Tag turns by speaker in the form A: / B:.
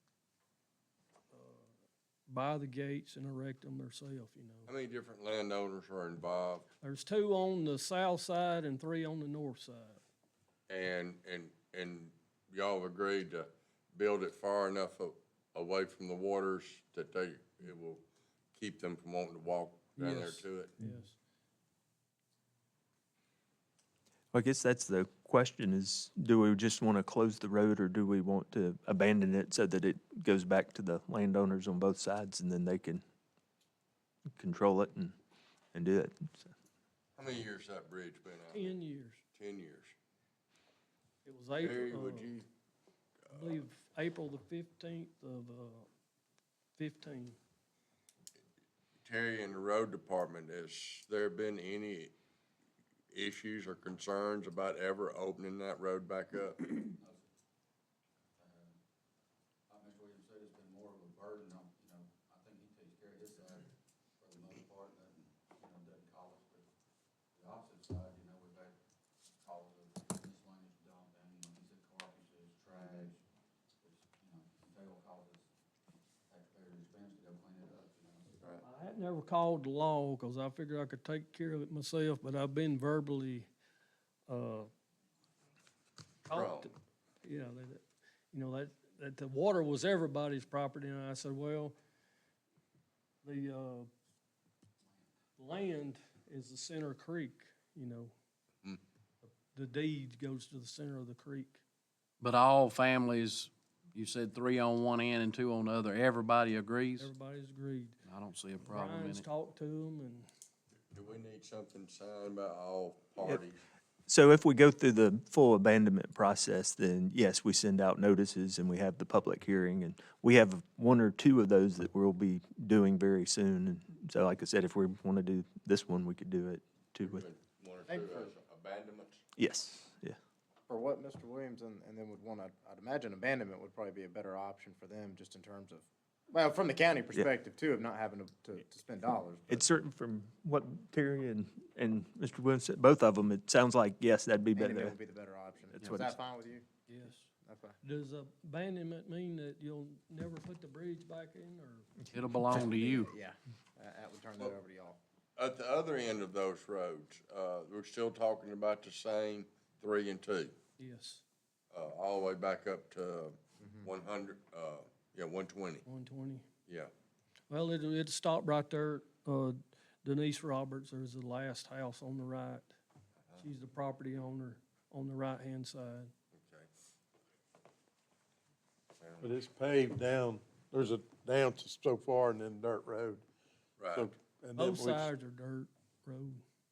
A: uh, buy the gates and erect them themselves, you know.
B: How many different landowners are involved?
A: There's two on the south side and three on the north side.
B: And, and, and y'all have agreed to build it far enough a- away from the waters that they, it will keep them from wanting to walk down there
A: Yes.
B: to it?
A: Yes.
C: I guess that's the question is, do we just want to close the road or do we want to abandon it so that it goes back to the landowners on both sides and then they can control it and, and do it? So,
B: How many years that bridge been out? there?
A: Ten years.
B: Ten years.
A: It was
B: Harry, would
A: April, uh,
B: you, uh,
A: I believe, April the fifteenth of, uh, fifteen.
B: Terry in the road department, has there been any issues or concerns about ever opening that road back up?
D: Like Mr. Williams said, it's been more of a burden on, you know, I think he takes care of his side for the most part, and, you know, doesn't call us, but the opposite side, you know, we've had calls of miscellaneous dumping, you know, he said carpet, he says trash, which, you know, they will call us, taxpayer expense to go clean it up, you know.
A: I had never called the law because I figured I could take care of it myself, but I've been verbally, uh,
B: Wrong.
A: talked to- yeah, that, that- you know, that, that the water was everybody's property, and I said, well, the, uh, land is the center of creek, you know.
E: Hmm.
B: Mm.
A: The deed goes to the center of the creek.
E: But all families, you said three on one end and two on the other, everybody agrees?
A: Everybody's agreed.
E: I don't see a problem in
A: Brian's
E: it.
A: talked to them, and
B: Do we need something signed by all parties?
C: So if we go through the full abandonment process, then yes, we send out notices and we have the public hearing. And we have one or two of those that we'll be doing very soon. And so like I said, if we want to do this one, we could do it too with,
B: One or two as abandonments?
C: yes, yeah.
F: For what Mr. Williams and, and then would want, I'd, I'd imagine abandonment would probably be a better option for them, just in terms of, well, from the county perspective too, of not having to, to, to spend dollars. but-
C: It's certain from what Terry and, and Mr. Williams said, both of them, it sounds like, yes, that'd be
F: Abandonment
C: better.
F: would be the better option.
C: That's
F: Is
C: what
F: that
C: it's-
F: fine with you?
A: yes.
F: That's fine.
A: Does abandonment mean that you'll never put the bridge back in, or?
E: It'll belong to you.
F: Yeah, that, that would turn that over to y'all.
B: At the other end of those roads, uh, we're still talking about the same three and two,
A: Yes,
B: uh, all the way back up to
G: Mm-hmm.
B: one hundred, uh, yeah, one twenty,
A: one twenty.
B: yeah.
A: Well, it, it stopped right there. Uh, Denise Roberts, there's the last house on the right. She's the property owner on the right-hand side.
B: Okay.
G: But it's paved down, there's a, down to so far and then dirt road.
B: Right,
G: So- and then
A: Both
G: we-
A: sides are dirt road.